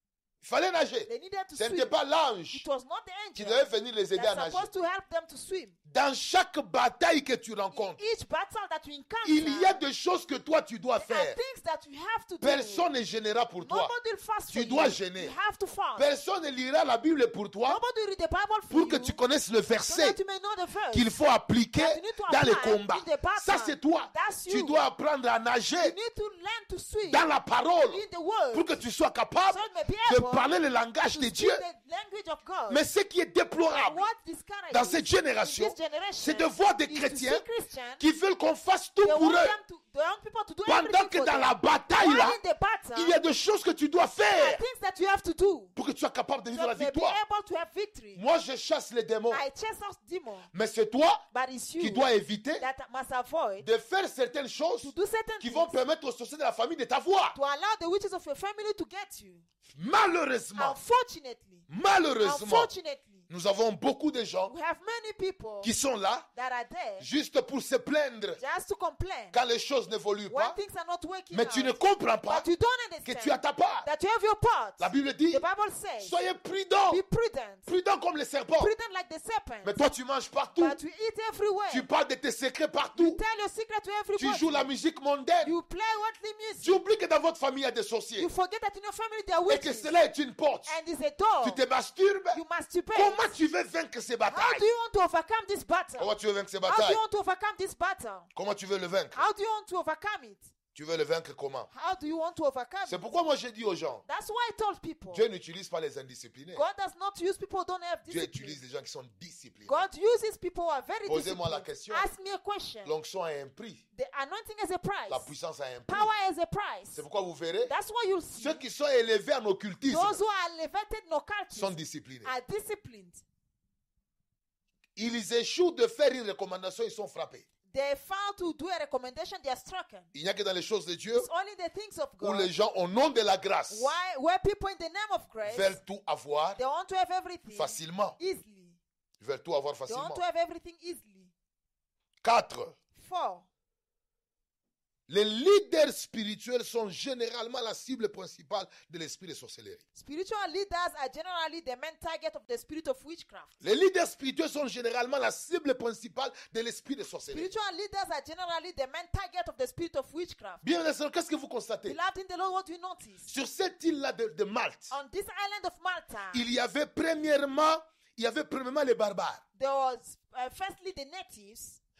Il fallait nager. They needed to Ce swim. n'était pas l'ange It was not the qui angel devait venir les aider à that's nager. supposed to help them to swim. Dans chaque bataille que tu In rencontres, each battle that you encounter, il y a des choses que toi tu dois there are faire. things that you have to do. Personne ne gênera pour toi. Nobody will fast Tu for dois you. gêner. You have to fast. Personne ne lira la Bible pour toi Nobody will read the Bible for pour que you tu connaisses le so verset that you may know the verse. qu'il faut appliquer That you need to dans les apply combats. in the battle. Ça, c'est toi. That's Tu you. dois apprendre à You nager need to learn to swim dans la parole in the word pour que tu sois capable so you may be de able parler le langage to de speak Dieu. the language of God. Mais ce qui est déplorable What discourages dans cette in génération, this generation c'est de voir des is to chrétiens see Christians qui veulent qu'on fasse tout They pour want eux. them to, they want people to do Pendant everything que for dans them. la bataille, While là, in the Ah, battle, il y a des choses que tu dois there are faire things that you have to do pour que tu sois capable de so vivre la you may be victoire. able to have victory. Moi, je chasse les démons, I chase out demon, mais c'est toi but it's you qui dois éviter that must avoid de faire certaines choses to do certain qui things vont permettre aux sorciers de la famille de t'avoir. to allow the witches of your family to get you. Malheureusement, Unfortunately, malheureusement, unfortunately, nous avons beaucoup de gens we have many people qui sont là that are there juste pour se plaindre just to complain quand les choses n'évoluent when pas, things are not working mais tu ne out. comprends pas But you don't que understand tu as ta part. that you have your part. La Bible dit, the Bible says, soyez prudents, be prudent, prudents comme les serpents. prudent like the serpent. Mais toi, tu manges partout, But you eat everywhere. tu parles de tes secrets you partout, tell your secret to tu everybody. joues la musique mondaine, You play worldly music. tu oublies que dans votre famille, il y a des sorciers You forget that in your family there are et que witches. cela est une porte. And it's a door. Tu te masturbes. You masturbate. Comment tu veux vaincre ces How do batailles you want to overcome this battle? Comment tu veux vaincre ces How do batailles you want to overcome this battle? Comment tu veux le vaincre How do you want to overcome it? Tu veux le vaincre comment How do you want to overcome? C'est it? pourquoi moi j'ai dit aux gens, That's why I told people Dieu n'utilise pas les indisciplinés. God does not use people who don't have Dieu discipline. utilise les gens qui sont disciplinés. God uses people who are very Posez-moi la disciplined. question. Ask me a question. L'onction a un prix. The anointing is a La price. puissance a un prix. Power is a price. C'est pourquoi vous verrez, That's why you'll see. ceux qui sont élevés en occultisme Those who are elevated in sont occultism disciplinés. are disciplined. Ils échouent de faire une recommandation, ils sont frappés. They fail to do a recommendation, they are stricken. Il n'y a que dans les choses de Dieu It's only the things of où oh God. les gens, au nom de la grâce, Why, where people in the name of grace, veulent tout avoir they want to have everything facilement. easily. Ils veulent tout avoir They facilement. want to have everything easily. Quatre, Four. les leaders spirituels sont généralement la cible principale de l'esprit de sorcellerie. Spiritual leaders are generally the main target of the spirit of witchcraft. Les leaders spirituels sont généralement la cible principale de l'esprit de sorcellerie. Spiritual leaders are generally the main target of the spirit of witchcraft. Bien, les sœurs, qu'est-ce que vous constatez Beloved in the Lord, what do you notice? Sur cette île-là de, de Malte, On this island of Malta, il y avait premièrement, il y avait premièrement les barbares. there was uh, firstly the natives.